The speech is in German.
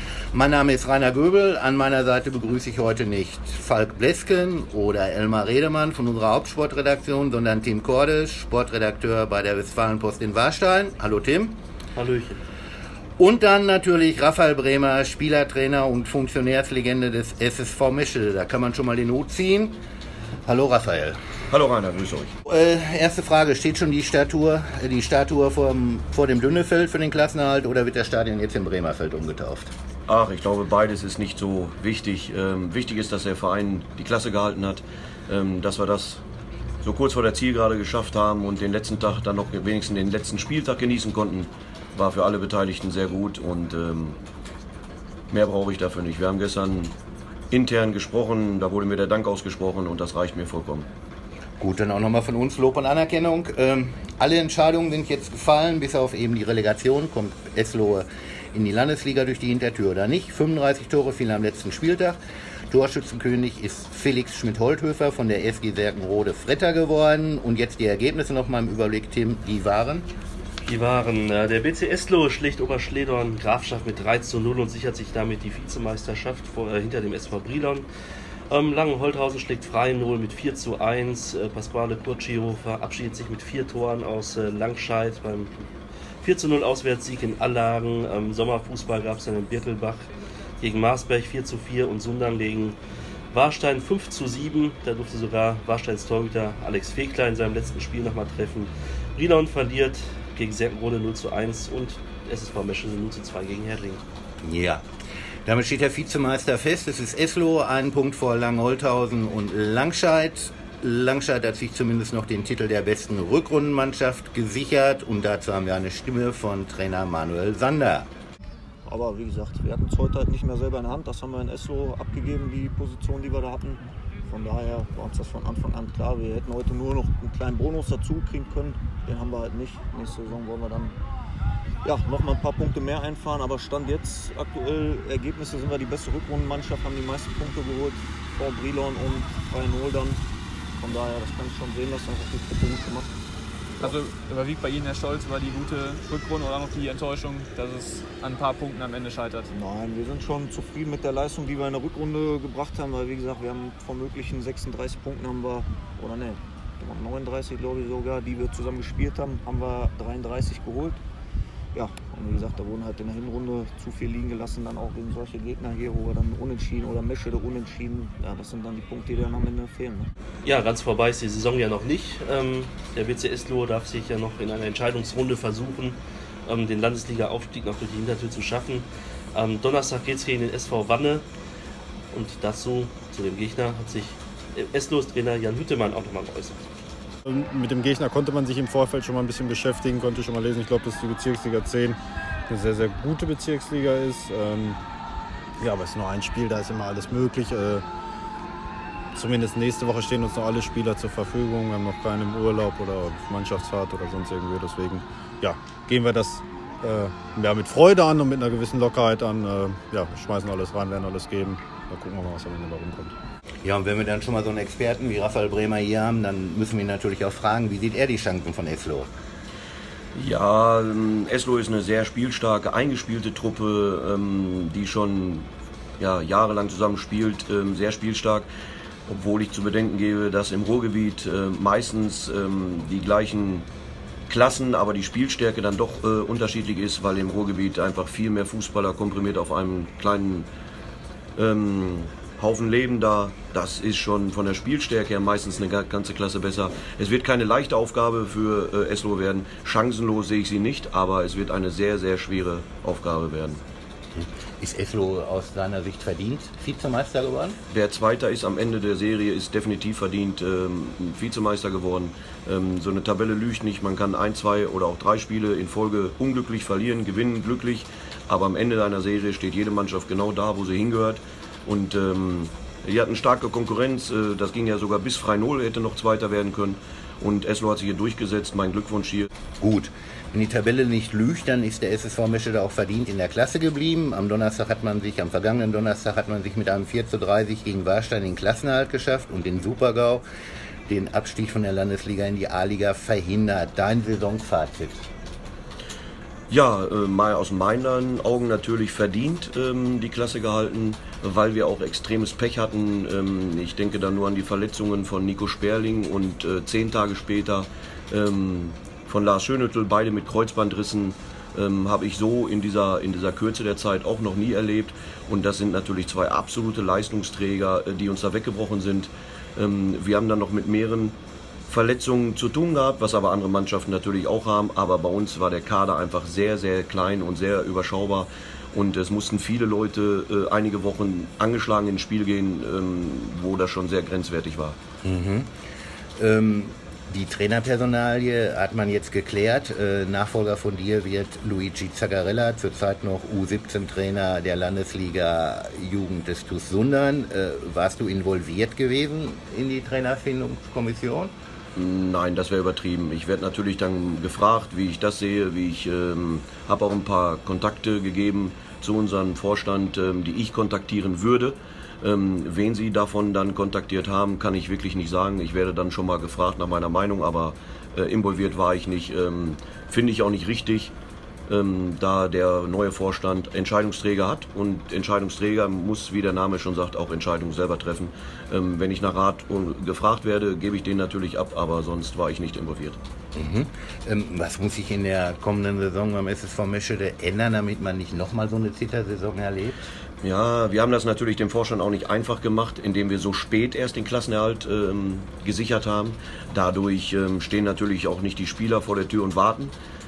Mein Name ist Rainer Göbel. An meiner Seite begrüße ich heute nicht Falk Blesken oder Elmar Redemann von unserer Hauptsportredaktion, sondern Tim Kordes, Sportredakteur bei der Westfalenpost in Warstein. Hallo Tim. Hallöchen. Und dann natürlich Raphael Bremer, Spielertrainer und Funktionärslegende des SSV Meschede. Da kann man schon mal den Hut ziehen. Hallo Raphael. Hallo Rainer, grüß euch. Äh, erste Frage, steht schon die Statue, äh, die Statue vorm, vor dem Dünnefeld für den Klassenerhalt oder wird das Stadion jetzt in Bremerfeld umgetauft? Ach, ich glaube, beides ist nicht so wichtig. Ähm, wichtig ist, dass der Verein die Klasse gehalten hat, ähm, dass wir das so kurz vor der Zielgerade geschafft haben und den letzten Tag dann noch wenigstens den letzten Spieltag genießen konnten, war für alle Beteiligten sehr gut und ähm, mehr brauche ich dafür nicht. Wir haben gestern intern gesprochen, da wurde mir der Dank ausgesprochen und das reicht mir vollkommen. Gut, dann auch nochmal von uns Lob und Anerkennung. Ähm, alle Entscheidungen sind jetzt gefallen, bis auf eben die Relegation. Kommt Eslohe in die Landesliga durch die Hintertür oder nicht? 35 Tore fielen am letzten Spieltag. Torschützenkönig ist Felix Schmidt-Holthöfer von der SG Serkenrode Fretter geworden. Und jetzt die Ergebnisse nochmal im Überblick, Tim, die waren? Die waren äh, der BC Eslo schlägt Oberschledorn Grafschaft mit 3 zu 0 und sichert sich damit die Vizemeisterschaft vor, äh, hinter dem SV Brilon. Ähm, Langenholthausen schlägt Freien 0 mit 4 zu 1. Äh, Pasquale Curcio verabschiedet sich mit vier Toren aus äh, Langscheid beim 4 zu 0 Auswärtssieg in Allagen. Ähm, Sommerfußball gab es dann in Birkelbach gegen Marsberg 4 zu 4 und Sundern gegen Warstein 5 zu 7. Da durfte sogar Warsteins Torhüter Alex Fekler in seinem letzten Spiel nochmal treffen. Brilon verliert gegen Serkenrode 0 zu 1 und SSV Meschede 0 zu 2 gegen Herding. Ja. Damit steht der Vizemeister fest. Es ist Eslo, einen Punkt vor Langholthausen und Langscheid. Langscheid hat sich zumindest noch den Titel der besten Rückrundenmannschaft gesichert und dazu haben wir eine Stimme von Trainer Manuel Sander. Aber wie gesagt, wir hatten es heute halt nicht mehr selber in der Hand. Das haben wir in Eslo abgegeben, die Position, die wir da hatten. Von daher war uns das von Anfang an klar. Wir hätten heute nur noch einen kleinen Bonus dazu kriegen können. Den haben wir halt nicht. Nächste Saison wollen wir dann ja, noch mal ein paar Punkte mehr einfahren. Aber Stand jetzt aktuell Ergebnisse sind wir die beste Rückrundenmannschaft, haben die meisten Punkte geholt vor Brilon und Bayern dann. Von daher, das kann ich schon sehen, dass wir das die Truppe gut gemacht Also überwiegt bei Ihnen der Stolz über die gute Rückrunde oder noch die Enttäuschung, dass es an ein paar Punkten am Ende scheitert? Nein, wir sind schon zufrieden mit der Leistung, die wir in der Rückrunde gebracht haben, weil wie gesagt, wir haben von möglichen 36 Punkten haben wir, oder ne, 39 glaube ich sogar, die wir zusammen gespielt haben, haben wir 33 geholt ja, und wie gesagt, da wurden halt in der Hinrunde zu viel liegen gelassen, dann auch gegen solche Gegner hier, wo wir dann unentschieden oder Meschede unentschieden, ja, das sind dann die Punkte, die dann am Ende fehlen. Ne? Ja, ganz vorbei ist die Saison ja noch nicht. Ähm, der BC Eslohe darf sich ja noch in einer Entscheidungsrunde versuchen, ähm, den Landesliga-Aufstieg noch durch die Hintertür zu schaffen. Am Donnerstag geht es gegen den SV Wanne und dazu, zu dem Gegner, hat sich Eslohs Trainer Jan Hüttemann auch nochmal geäußert. Mit dem Gegner konnte man sich im Vorfeld schon mal ein bisschen beschäftigen, konnte schon mal lesen. Ich glaube, dass die Bezirksliga 10 eine sehr, sehr gute Bezirksliga ist. Ähm, ja, aber es ist nur ein Spiel, da ist immer alles möglich. Äh, zumindest nächste Woche stehen uns noch alle Spieler zur Verfügung. Wir haben noch keinen im Urlaub oder Mannschaftsfahrt oder sonst irgendwie. Deswegen ja, gehen wir das äh, ja, mit Freude an und mit einer gewissen Lockerheit an. Äh, ja, schmeißen alles rein, werden alles geben. Dann gucken wir mal, was am Ende da rumkommt. Ja, und wenn wir dann schon mal so einen Experten wie Raphael Bremer hier haben, dann müssen wir ihn natürlich auch fragen, wie sieht er die Chancen von Eslo? Ja, ähm, Eslo ist eine sehr spielstarke, eingespielte Truppe, ähm, die schon ja, jahrelang zusammen spielt, ähm, sehr spielstark. Obwohl ich zu bedenken gebe, dass im Ruhrgebiet äh, meistens die gleichen Klassen, aber die Spielstärke dann doch äh, unterschiedlich ist, weil im Ruhrgebiet einfach viel mehr Fußballer komprimiert auf einem kleinen Haufen Leben da. Das ist schon von der Spielstärke her meistens eine ganze Klasse besser. Es wird keine leichte Aufgabe für äh, Eslo werden. Chancenlos sehe ich sie nicht, aber es wird eine sehr, sehr schwere Aufgabe werden. Ist Eslo aus deiner Sicht verdient Vizemeister geworden? Der Zweite ist am Ende der Serie, ist definitiv verdient ähm, Vizemeister geworden. Ähm, so eine Tabelle lügt nicht. Man kann ein, zwei oder auch drei Spiele in Folge unglücklich verlieren, gewinnen glücklich. Aber am Ende einer Serie steht jede Mannschaft genau da, wo sie hingehört. Und ähm, die hatten starke Konkurrenz. Äh, das ging ja sogar bis Freinol hätte noch Zweiter werden können. Und Eslo hat sich hier durchgesetzt. Mein Glückwunsch hier. Gut. Wenn die Tabelle nicht lügt, dann ist der SSV Meschede auch verdient in der Klasse geblieben. Am Donnerstag hat man sich, am vergangenen Donnerstag hat man sich mit einem 4 zu 30 gegen Warstein den Klassenerhalt geschafft und den Supergau den Abstieg von der Landesliga in die A-Liga verhindert. Dein Saisonfazit? Ja, äh, aus meinen Augen natürlich verdient ähm, die Klasse gehalten, weil wir auch extremes Pech hatten. Ähm, ich denke da nur an die Verletzungen von Nico Sperling und äh, zehn Tage später ähm, von Lars Schönüttel, beide mit Kreuzbandrissen. Ähm, habe ich so in dieser, in dieser Kürze der Zeit auch noch nie erlebt. Und das sind natürlich zwei absolute Leistungsträger, äh, die uns da weggebrochen sind. Ähm, wir haben dann noch mit mehreren Verletzungen zu tun gehabt, was aber andere Mannschaften natürlich auch haben. Aber bei uns war der Kader einfach sehr, sehr klein und sehr überschaubar. Und es mussten viele Leute äh, einige Wochen angeschlagen ins Spiel gehen, ähm, wo das schon sehr grenzwertig war. Mhm. Ähm, die Trainerpersonalie hat man jetzt geklärt. Äh, Nachfolger von dir wird Luigi Zagarella, zurzeit noch U17-Trainer der Landesliga Jugend des TuS Sundern. Äh, warst du involviert gewesen in die Trainerfindungskommission? Nein, das wäre übertrieben. Ich werde natürlich dann gefragt, wie ich das sehe, wie ich ähm, habe auch ein paar Kontakte gegeben zu unserem Vorstand, ähm, die ich kontaktieren würde. Ähm, wen Sie davon dann kontaktiert haben, kann ich wirklich nicht sagen. Ich werde dann schon mal gefragt nach meiner Meinung, aber äh, involviert war ich nicht. Ähm, Finde ich auch nicht richtig ähm, da der neue Vorstand Entscheidungsträger hat und Entscheidungsträger muss, wie der Name schon sagt, auch Entscheidungen selber treffen. Ähm, wenn ich nach Rat gefragt werde, gebe ich den natürlich ab, aber sonst war ich nicht involviert. Mhm. Ähm, was muss sich in der kommenden Saison beim SSV Meschede ändern, damit man nicht nochmal so eine Zittersaison erlebt? Ja, wir haben das natürlich dem Vorstand auch nicht einfach gemacht, indem wir so spät erst den Klassenerhalt ähm, gesichert haben. Dadurch ähm, stehen natürlich auch nicht die Spieler vor der Tür und warten.